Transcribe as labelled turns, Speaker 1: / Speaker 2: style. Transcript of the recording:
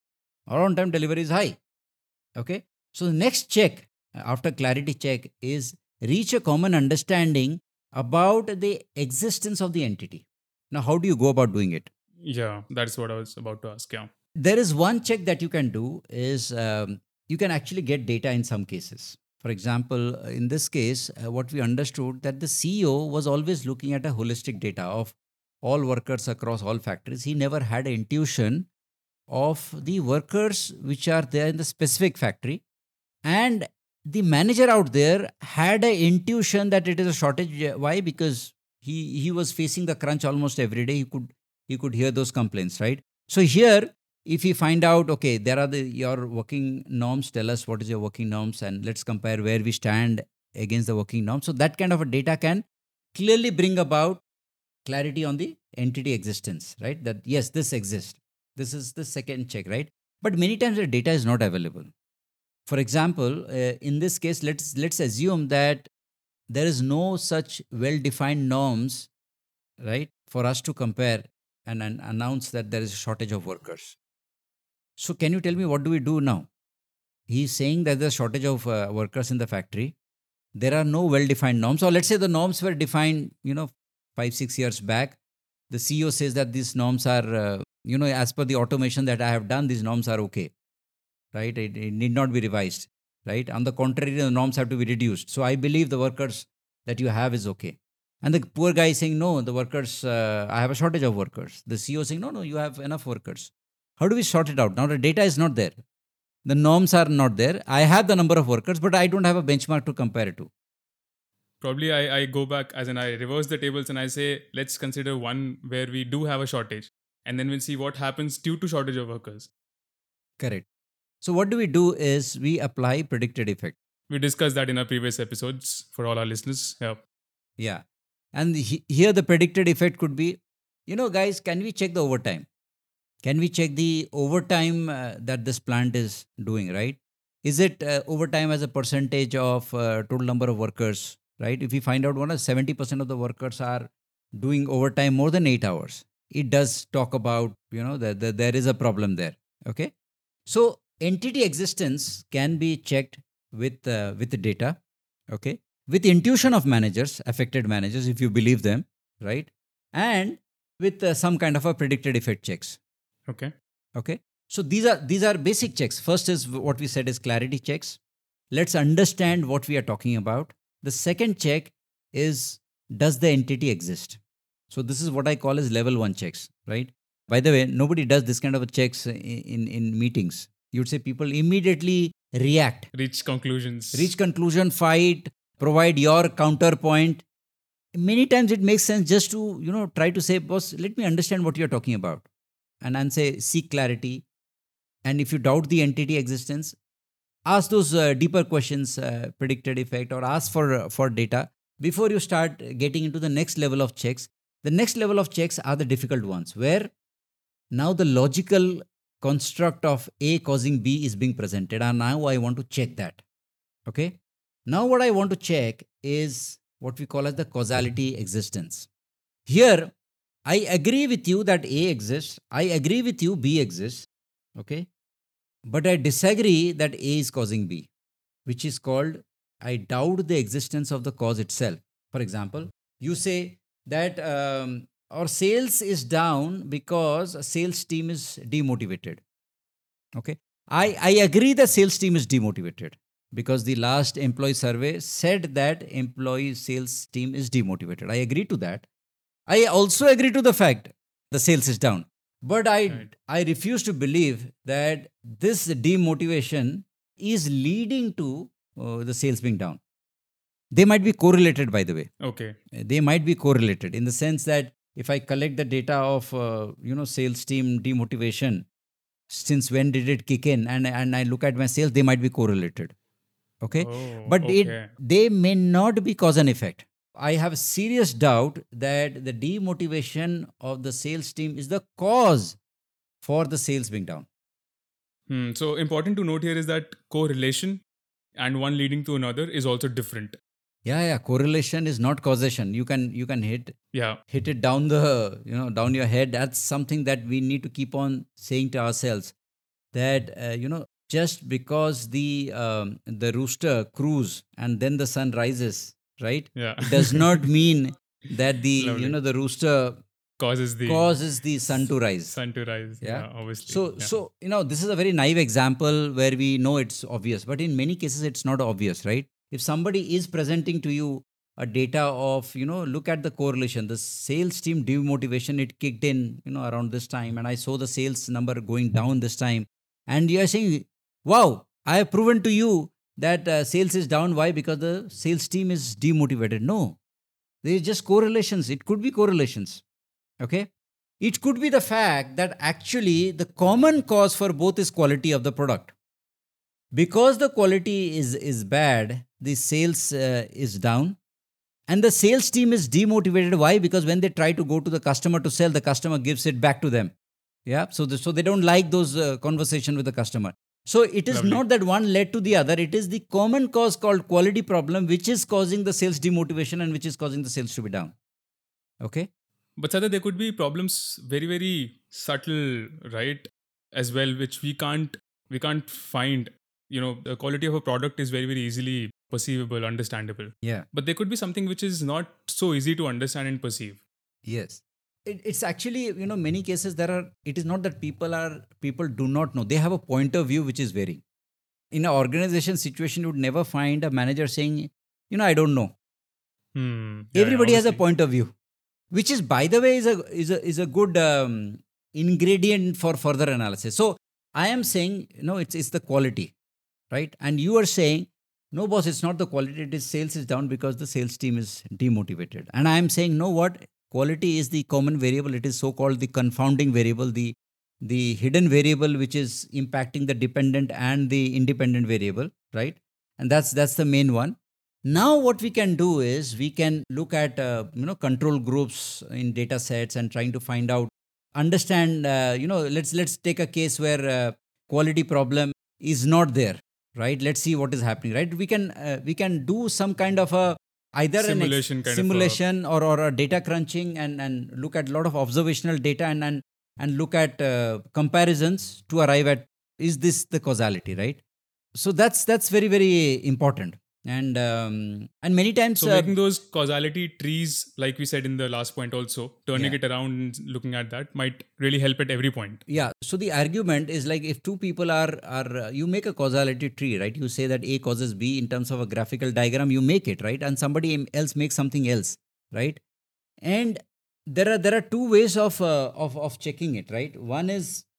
Speaker 1: Our on time delivery is high. Okay? So the next check after clarity check is reach a common understanding about the existence of the entity. Now how do you go about doing it
Speaker 2: Yeah, that's what I was about to ask. Yeah.
Speaker 1: there is one check that you can do is um, you can actually get data in some cases. For example uh, in this case uh, what we understood that the ceo was always looking at a holistic data of all workers across all factories. He never had an intuition of the workers which are there in the specific factory. And the manager out there had an intuition that it is a shortage. Why? Because he he was facing the crunch almost every day. He could he could hear those complaints right? So here if you find out okay there are the your working norms tell us what is your working norms and let's compare where we stand against the working norms. So that kind of a data can clearly bring about clarity on the entity existence right? That yes this exists. This is the second check right? But many times the data is not available. For example uh, in this case let's let's assume that there is no such well defined norms right for us to compare and, and announce that there is a shortage of workers. So can you tell me what do we do now? He's saying that there's a shortage of uh, workers in the factory. There are no well defined norms or let's say the norms were defined you know 5 6 years back. The ceo says that these norms are uh, you know as per the automation that i have done these norms are okay right? It, it need not be revised right? On the contrary the norms have to be reduced. So i believe the workers that you have is okay and the poor guy is saying no the workers uh, i have a shortage of workers the ceo is saying no no you have enough workers how do we sort it out now the data is not there the norms are not there i have the number of workers but i don't have a benchmark to compare it to
Speaker 2: Probably I, I go back as in I reverse the tables and I say, let's consider one where we do have a shortage. And then we'll see what happens due to shortage of workers.
Speaker 1: correct so what do we do is we apply predicted effect
Speaker 2: We discussed that in our previous episodes for all our listeners. Yeah.
Speaker 1: Yeah. And he- here the predicted effect could be, you know, guys, can we check the overtime? Can we check the overtime uh, that this plant is doing, right? Is it uh, overtime as a percentage of uh, total number of workers, right? If we find out one of 70% of the workers are doing overtime more than eight hours, it does talk about, you know, that that there is a problem there. Okay. So entity existence can be checked with uh, with the data. Okay with intuition of managers affected managers if you believe them right and with uh, some kind of a predicted effect checks.
Speaker 2: Okay.
Speaker 1: Okay. So these are these are basic checks. First is what we said is clarity checks. Let's understand what we are talking about. The second check is does the entity exist? So this is what I call as level one checks, right? By the way, nobody does this kind of a checks in, in, in meetings. You'd say people immediately react,
Speaker 2: Reach conclusions.
Speaker 1: reach conclusion, fight, provide your counterpoint. Many times it makes sense just to, you know, try to say, boss, let me understand what you're talking about. And then say, seek clarity. And if you doubt the entity existence, ask those uh, deeper questions, uh, predicted effect, or ask for, uh, for data before you start getting into the next level of checks. The next level of checks are the difficult ones, where now the logical construct of A causing B is being presented, and now I want to check that. Okay. Now, what I want to check is what we call as the causality existence. Here, I agree with you that A exists. I agree with you B exists. Okay. But I disagree that A is causing B, which is called I doubt the existence of the cause itself. For example, you say that um, our sales is down because a sales team is demotivated. Okay. I, I agree the sales team is demotivated because the last employee survey said that employee sales team is demotivated. I agree to that. I also agree to the fact the sales is down. But I,
Speaker 2: Right.
Speaker 1: I refuse to believe that this demotivation is leading to uh, the sales being down. They might be correlated, by the way
Speaker 2: Okay.
Speaker 1: they might be correlated in the sense that if i collect the data of uh, you know sales team demotivation since when did it kick in and and i look at my sales they might be correlated okay
Speaker 2: Oh,
Speaker 1: but
Speaker 2: okay.
Speaker 1: it they may not be cause and effect i have serious doubt that the demotivation of the sales team is the cause for the sales being down
Speaker 2: Hmm, so important to note here is that correlation and one leading to another is also different.
Speaker 1: yeah yeah correlation is not causation you can you can hit
Speaker 2: Yeah.
Speaker 1: hit it down the you know down your head that's something that we need to keep on saying to ourselves that uh, you know just because the um, the rooster crows and then the sun rises right
Speaker 2: Yeah.
Speaker 1: it does not mean that the you know the rooster
Speaker 2: causes the
Speaker 1: causes the sun to rise
Speaker 2: sun to rise.
Speaker 1: Yeah.
Speaker 2: Yeah, obviously.
Speaker 1: so
Speaker 2: yeah.
Speaker 1: so you know this is a very naive example where we know it's obvious but in many cases it's not obvious right if somebody is presenting to you a data of you know look at the correlation the sales team demotivation it kicked in you know around this time and i saw the sales number going down this time and you are saying wow i have proven to you that uh, sales is down. Why? Because the sales team is demotivated. No. There is just correlations. It could be correlations. Okay? It could be the fact that actually the common cause for both is quality of the product. Because the quality is is bad the sales uh, is down. And the sales team is demotivated. Why? Because when they try to go to the customer to sell the customer gives it back to them. Yeah? So the, so they don't like those uh, conversation with the customer so it is
Speaker 2: Lovely.
Speaker 1: not that one led to the other it is the common cause called quality problem which is causing the sales demotivation and which is causing the sales to be down okay
Speaker 2: But Satya, there could be problems very, very subtle, right? As well, which we can't we can't find. You know, the quality of a product is very, very easily perceivable, understandable.
Speaker 1: yeah
Speaker 2: But there could be something which is not so easy to understand and perceive.
Speaker 1: Yes. It, it's actually, you know, many cases there are, it is not that people are, people do not know. They have a point of view which is varying. In an organization situation, you would never find a manager saying, you know, I don't know.
Speaker 2: Hmm. yeah,
Speaker 1: Everybody has a point of view, which is, by the way, is a, is a, is a good um, ingredient for further analysis. So I am saying, no, it's, it's the quality, right? And you are saying, no, boss, it's not the quality. It is sales is down because the sales team is demotivated. And I am saying, no, what? Quality is the common variable. It is so called the confounding variable, the the hidden variable which is impacting the dependent and the independent variable, right? And that's that's the main one. Now, what we can do is we can look at uh, you know control groups in data sets and trying to find out, understand. Uh, you know, let's let's take a case where uh, quality problem is not there, right? Let's see what is happening, right? We can uh, we can do some kind of a either an
Speaker 2: Simulation kind of a-
Speaker 1: simulation or or a data crunching and and look at a lot of observational data and and and look at uh, comparisons to arrive at is this the causality, right? So that's that's very very important and um, and many times
Speaker 2: So
Speaker 1: uh,
Speaker 2: making those causality trees, like we said in the last point, also turning
Speaker 1: Yeah.
Speaker 2: it around and looking at that might really help at every point.
Speaker 1: yeah. So the argument is like if two people are are uh, you make a causality tree right? You say that a causes b in terms of a graphical diagram you make it right? And somebody else makes something else right? And there are there are two ways of uh, of of checking it right? One is